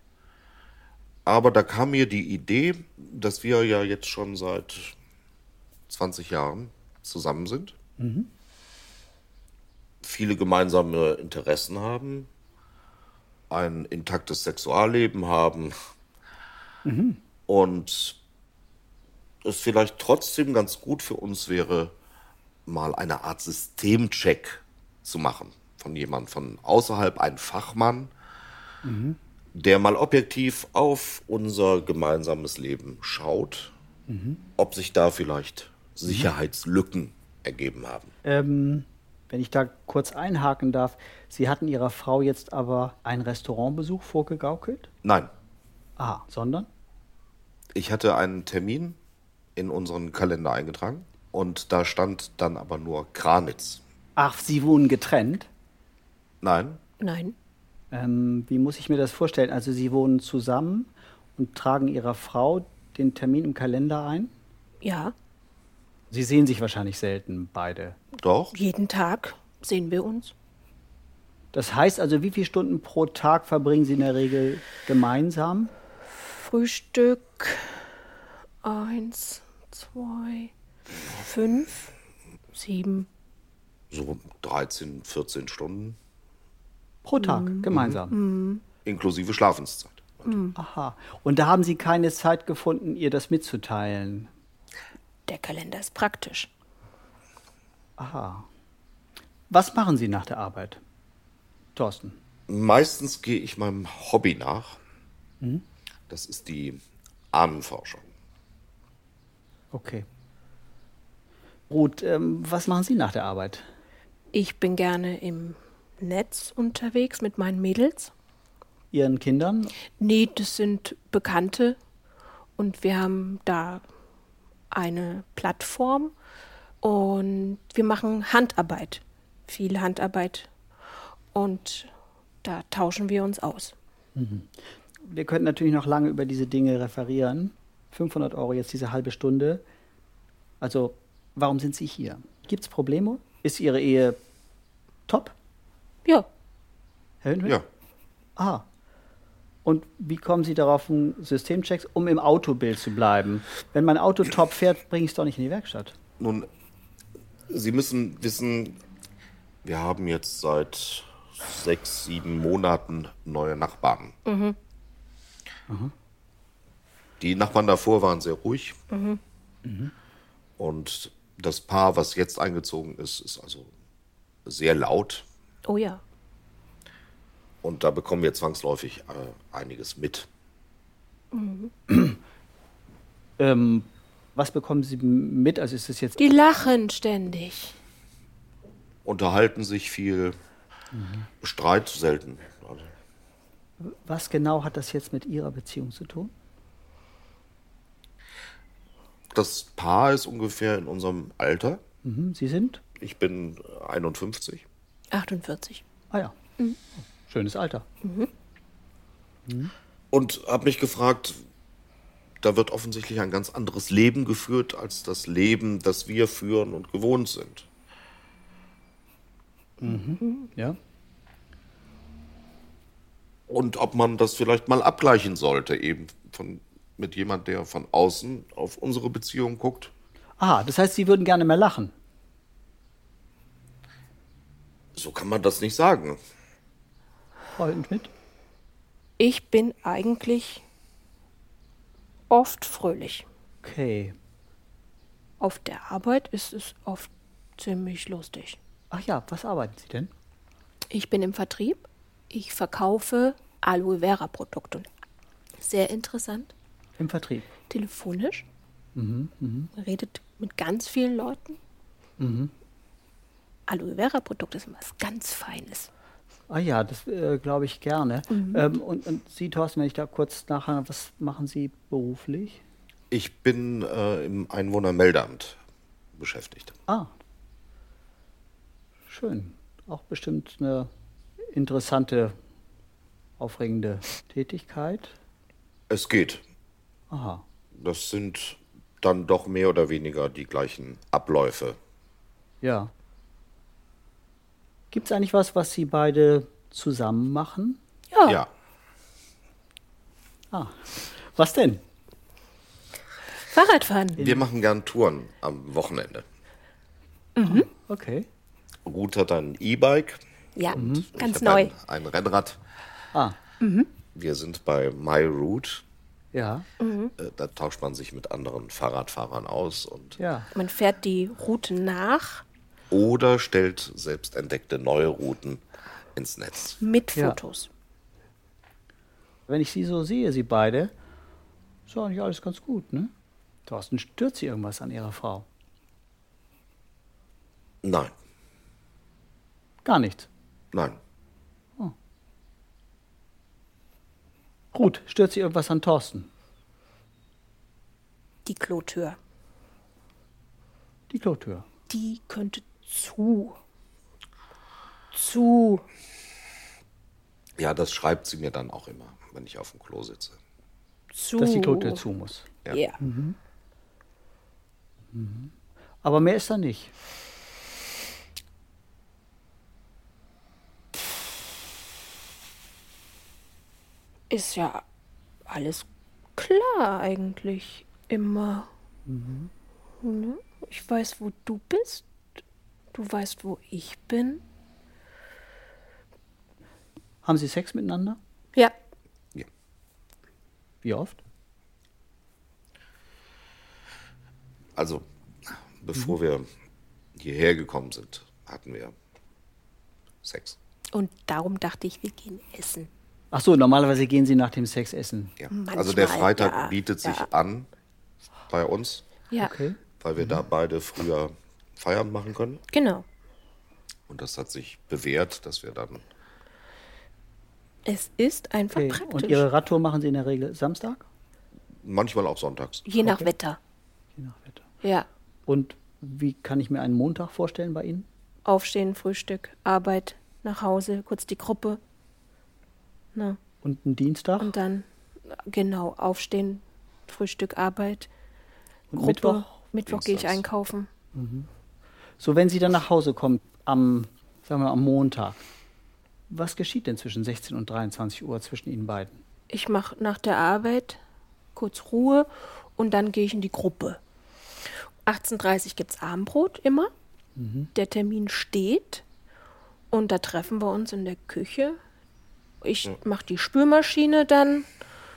Aber da kam mir die Idee, dass wir ja jetzt schon seit 20 Jahren zusammen sind. Viele gemeinsame Interessen haben. Ein intaktes Sexualleben haben. Und es vielleicht trotzdem ganz gut für uns wäre, mal eine Art Systemcheck zu machen. von jemand von außerhalb, ein Fachmann, der mal objektiv auf unser gemeinsames Leben schaut, ob sich da vielleicht Sicherheitslücken ergeben haben. Ähm, wenn ich da kurz einhaken darf, Sie hatten Ihrer Frau jetzt aber einen Restaurantbesuch vorgegaukelt? Nein, Ah, sondern? ich hatte einen Termin in unseren Kalender eingetragen und da stand dann aber nur Kranitz. Ach, Sie wohnen getrennt? Nein, Nein, Ähm, wie muss ich mir das vorstellen? Also Sie wohnen zusammen und tragen Ihrer Frau den Termin im Kalender ein? ja, Sie sehen sich wahrscheinlich selten, beide. doch, jeden Tag sehen wir uns. Das heißt also, wie viele Stunden pro Tag verbringen Sie in der Regel gemeinsam? Frühstück eins, zwei, fünf, sieben. so 13, 14 Stunden Pro Tag, gemeinsam. inklusive Schlafenszeit. Aha. Und da haben Sie keine Zeit gefunden, ihr das mitzuteilen. Der Kalender ist praktisch. Aha. Was machen Sie nach der Arbeit? Thorsten. Meistens gehe ich meinem Hobby nach. Das ist die Ahnenforschung. Okay. Ruth, ähm, was machen Sie nach der Arbeit? Ich bin gerne im Netz unterwegs mit meinen Mädels. Ihren Kindern? Nee, das sind Bekannte und wir haben da eine Plattform und wir machen Handarbeit, viel Handarbeit und da tauschen wir uns aus. Wir könnten natürlich noch lange über diese Dinge referieren. 500 Euro jetzt diese halbe Stunde. Also, warum sind Sie hier? Gibt es Probleme? Ist Ihre Ehe top, Ja, Herr Hünweg? Ja, Ah. Und wie kommen Sie darauf, einen Systemchecks, um im Autobild zu bleiben? Wenn mein Auto top fährt, bringe ich es doch nicht in die Werkstatt. nun, Sie müssen wissen, wir haben jetzt seit sechs, sieben Monaten neue Nachbarn. Die Nachbarn davor waren sehr ruhig. Und das Paar, was jetzt eingezogen ist, ist also sehr laut. oh ja. Und da bekommen wir zwangsläufig äh, einiges mit. Ähm, was bekommen Sie m- mit? Also ist es jetzt Die lachen ständig. Unterhalten sich viel, Streit selten. Also, Was genau hat das jetzt mit Ihrer Beziehung zu tun? Das Paar ist ungefähr in unserem Alter. Mhm, Sie sind? Ich bin 51. 48. Ah ja. Schönes Alter. Und habe mich gefragt, da wird offensichtlich ein ganz anderes Leben geführt als das Leben, das wir führen und gewohnt sind. Ja. Und ob man das vielleicht mal abgleichen sollte, eben von, mit jemand, der von außen auf unsere Beziehung guckt. Ah, das heißt, Sie würden gerne mehr lachen. So kann man das nicht sagen. Frau Hültenschmidt? Ich bin eigentlich oft fröhlich. Okay. Auf der Arbeit ist es oft ziemlich lustig. Ach ja, was arbeiten Sie denn? Ich bin im Vertrieb. Ich verkaufe Aloe Vera Produkte. Sehr interessant. Im Vertrieb. Telefonisch. Mhm, Man Redet mit ganz vielen Leuten. Mhm. Aloe Vera Produkte sind was ganz Feines. Ah ja, das äh, glaube ich gerne. Ähm, und, und Sie, Thorsten, wenn ich da kurz nachhöre, was machen Sie beruflich? Ich bin äh, im Einwohnermeldeamt beschäftigt. Ah. Schön. Auch bestimmt eine interessante, aufregende Tätigkeit. Es geht. Aha. Das sind dann doch mehr oder weniger die gleichen Abläufe. Ja. Gibt es eigentlich was, was Sie beide zusammen machen? Ja, Ja. Ah, was denn? Fahrradfahren. Wir machen gern Touren am Wochenende. Okay. Ruth hat ein E-Bike. Ja, Mhm. ganz ich neu. Ein, ein Rennrad. Ah, Wir sind bei MyRoute. ja, Äh, Da tauscht man sich mit anderen Fahrradfahrern aus und ja. Man fährt die Route nach. oder stellt selbst entdeckte neue Routen ins Netz. Mit Ja. Fotos. Wenn ich sie so sehe, sie beide, ist doch eigentlich alles ganz gut, ne? Thorsten, stört sie irgendwas an ihrer Frau? Nein, Gar nichts. nein. Ruth, stört sie irgendwas an Thorsten? Die Klotür. Die Klotür. Die könnte zu. Zu. Ja, das schreibt sie mir dann auch immer, wenn ich auf dem Klo sitze. Zu. Dass die Klotür zu muss. Ja. Aber mehr ist da nicht. Ist ja alles klar eigentlich immer. Ne? Ich weiß, wo du bist. Du weißt, wo ich bin. Haben sie Sex miteinander? Ja. Ja. Wie oft? Also, Mhm. bevor wir hierher gekommen sind, hatten wir Sex. Und darum dachte ich, wir gehen essen. Ach so, normalerweise gehen sie nach dem Sex essen. Ja. Manchmal, Also der Freitag ja, bietet sich ja. an bei uns, Ja, Okay. weil wir Mhm. da beide früher Feierabend machen können. genau. Und das hat sich bewährt, dass wir dann Es ist einfach okay. praktisch. Und ihre Radtour machen sie in der Regel Samstag? manchmal auch sonntags. Je nach Wetter. Je nach Wetter. Ja. Und wie kann ich mir einen Montag vorstellen bei Ihnen? Aufstehen, Frühstück, Arbeit, nach Hause, kurz die Gruppe. Na, Und einen Dienstag? und dann, genau, aufstehen, Frühstück, Arbeit, Und Gruppe. Mittwoch? Mittwoch gehe ich Dienstags. einkaufen. So, wenn sie dann nach Hause kommt am, sagen wir, am Montag, was geschieht denn zwischen 16 und 23 Uhr zwischen Ihnen beiden? Ich mache nach der Arbeit kurz Ruhe und dann gehe ich in die Gruppe. 18.30 Uhr gibt es Abendbrot immer. Mhm. Der Termin steht und da treffen wir uns in der Küche. Ich mache die Spülmaschine dann